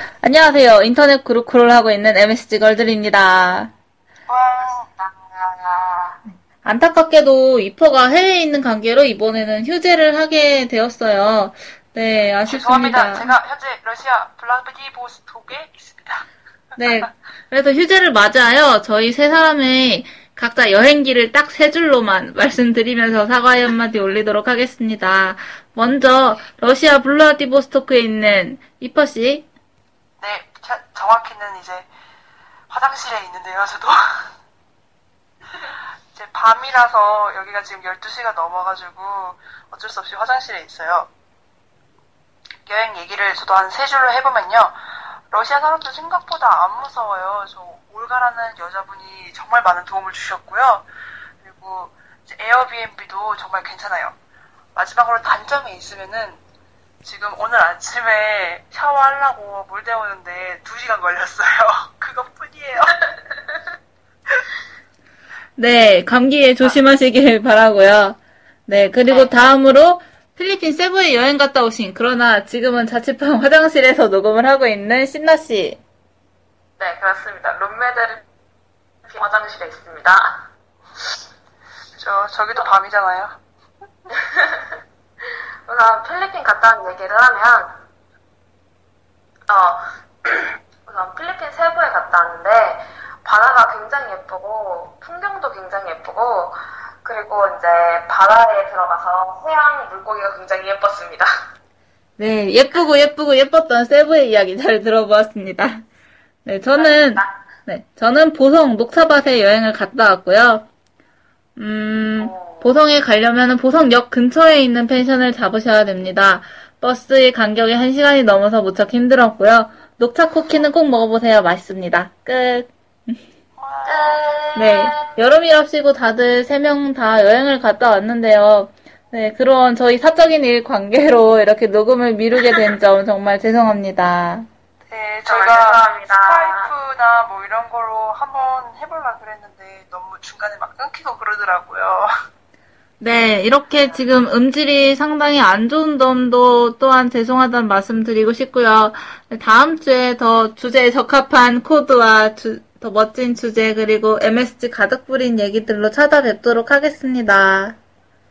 안녕하세요. 인터넷 그룹 크롤 하고 있는 MSG 걸들입니다. 안타깝게도 이퍼가 해외에 있는 관계로 이번에는 휴재를 하게 되었어요. 네, 아쉽습니다. 죄송합니다. 제가 현재 러시아 블라디보스톡에 있습니다. 네, 그래서 휴재를 맞이하여 저희 세 사람의 각자 여행기를 딱 세 줄로만 말씀드리면서 사과의 한마디 올리도록 하겠습니다. 먼저 러시아 블라디보스토크에 있는 이퍼 씨, 네, 자- 정확히는 이제 화장실에 있는데요, 저도. 이제 밤이라서 여기가 지금 12시가 넘어가지고 어쩔 수 없이 화장실에 있어요. 여행 얘기를 저도 한 세 줄로 해보면요. 러시아 사람들 생각보다 안 무서워요. 저 올가라는 여자분이 정말 많은 도움을 주셨고요. 그리고 에어비앤비도 정말 괜찮아요. 마지막으로 단점이 있으면은 지금 오늘 아침에 샤워하려고 물 데우는데 2시간 걸렸어요. 그것뿐이에요. 네, 감기에 조심하시길 바라고요. 네, 그리고 다음으로 필리핀 세부에 여행 갔다 오신 그러나 지금은 자취방 화장실에서 녹음을 하고 있는 신나 씨. 네, 그렇습니다. 룸메들 화장실에 있습니다. 저, 저기도 밤이잖아요. 우선 필리핀 갔다 온 얘기를 하면, 어, 우선 필리핀 세부에 갔다 왔는데, 바다가 굉장히 예쁘고, 풍경도 굉장히 예쁘고, 그리고 이제 바다에 들어가서 해양 물고기가 굉장히 예뻤습니다. 네, 예쁘고 예쁘고 예뻤던 세부의 이야기 잘 들어보았습니다. 네, 저는, 네, 저는 보성 녹차밭에 여행을 갔다 왔고요. 음, 보성에 가려면 보성역 근처에 있는 펜션을 잡으셔야 됩니다. 버스의 간격이 1시간이 넘어서 무척 힘들었고요. 녹차 쿠키는 꼭 먹어보세요. 맛있습니다. 끝. 네, 여름이랍시고 다들 세 명 다 여행을 갔다 왔는데요. 네, 그런 저희 사적인 일 관계로 이렇게 녹음을 미루게 된 점 정말 죄송합니다. 네, 저희가. 스카이프나 뭐 이런 거로 한번 해보려 그랬는데 너무 중간에 막 끊기고 그러더라고요. 네, 이렇게 지금 음질이 상당히 안 좋은 점도 또한 죄송하다는 말씀 드리고 싶고요. 네, 다음 주에 더 주제에 적합한 코드와 주- 더 멋진 주제 그리고 MSG 가득 뿌린 얘기들로 찾아뵙도록 하겠습니다.